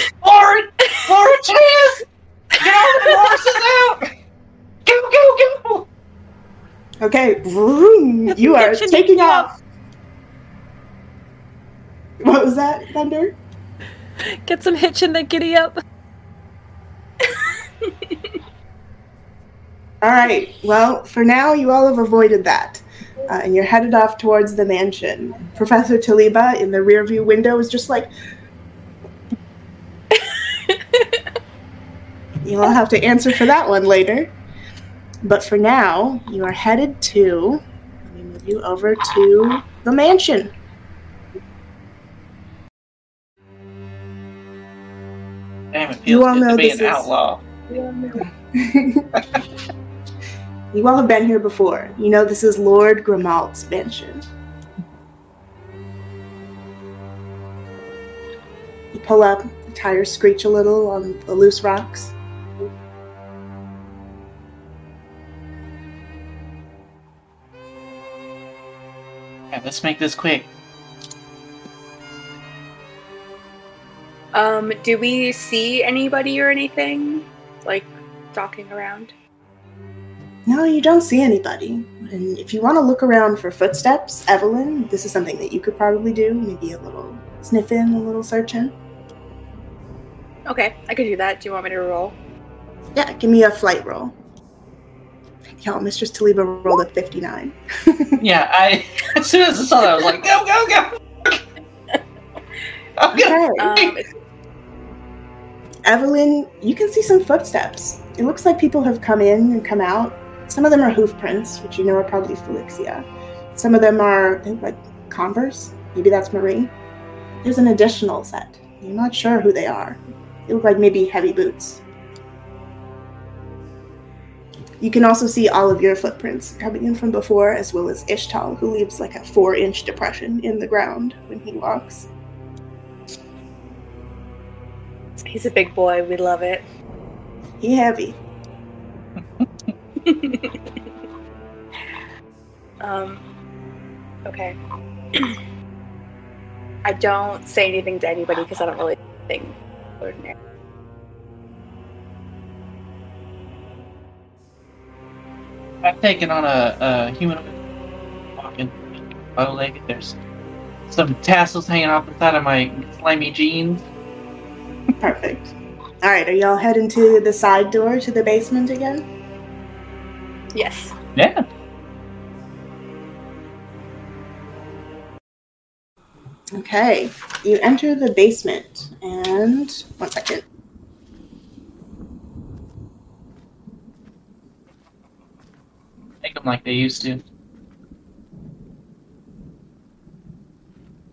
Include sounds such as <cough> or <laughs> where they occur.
Lauren! Lauren Chance! Get all the horses out! Go, go, go! Okay, vroom, you are taking off. What was that, Thunder? Get some hitch in the giddy up. <laughs> All right. Well, for now, you all have avoided that, uh, and you're headed off towards the mansion. Professor Taliba in the rearview window is just like. <laughs> You'll have to answer for that one later. But for now, you are headed to. Let me move you over to the mansion. Damn, it feels You all know to be this an is- outlaw. You all have been here before. You know this is Lord Grimalt's mansion. You pull up, the tires screech a little on the loose rocks. Yeah, let's make this quick. Um, do we see anybody or anything? Like stalking around? No, you don't see anybody. And if you want to look around for footsteps, Evelyn, this is something that you could probably do. Maybe a little sniff in, a little search in. Okay, I could do that. Do you want me to roll? Yeah, give me a flight roll. Y'all, Mistress Taliba rolled a 59. <laughs> Yeah, I <laughs> as soon as I saw that, I was like, go, go, go! I'm gonna Okay. Um, it's- Evelyn, you can see some footsteps. It looks like people have come in and come out. Some of them are hoof prints, which you know are probably Felixia. Some of them are like Converse. Maybe that's Marie. There's an additional set. You're not sure who they are. They look like maybe heavy boots. You can also see all of your footprints coming in from before, as well as Ishtal, who leaves like a four inch depression in the ground when he walks. He's a big boy. We love it. He heavy. <laughs> Um, okay. <clears throat> I don't say anything to anybody because I don't really think ordinary. I've taken on a, a human walking bow legged. There's some tassels hanging off the side of my slimy jeans. Perfect. All right, are y'all heading to the side door to the basement again? Yes. Yeah. Okay, you enter the basement, and one second. Make them like they used to.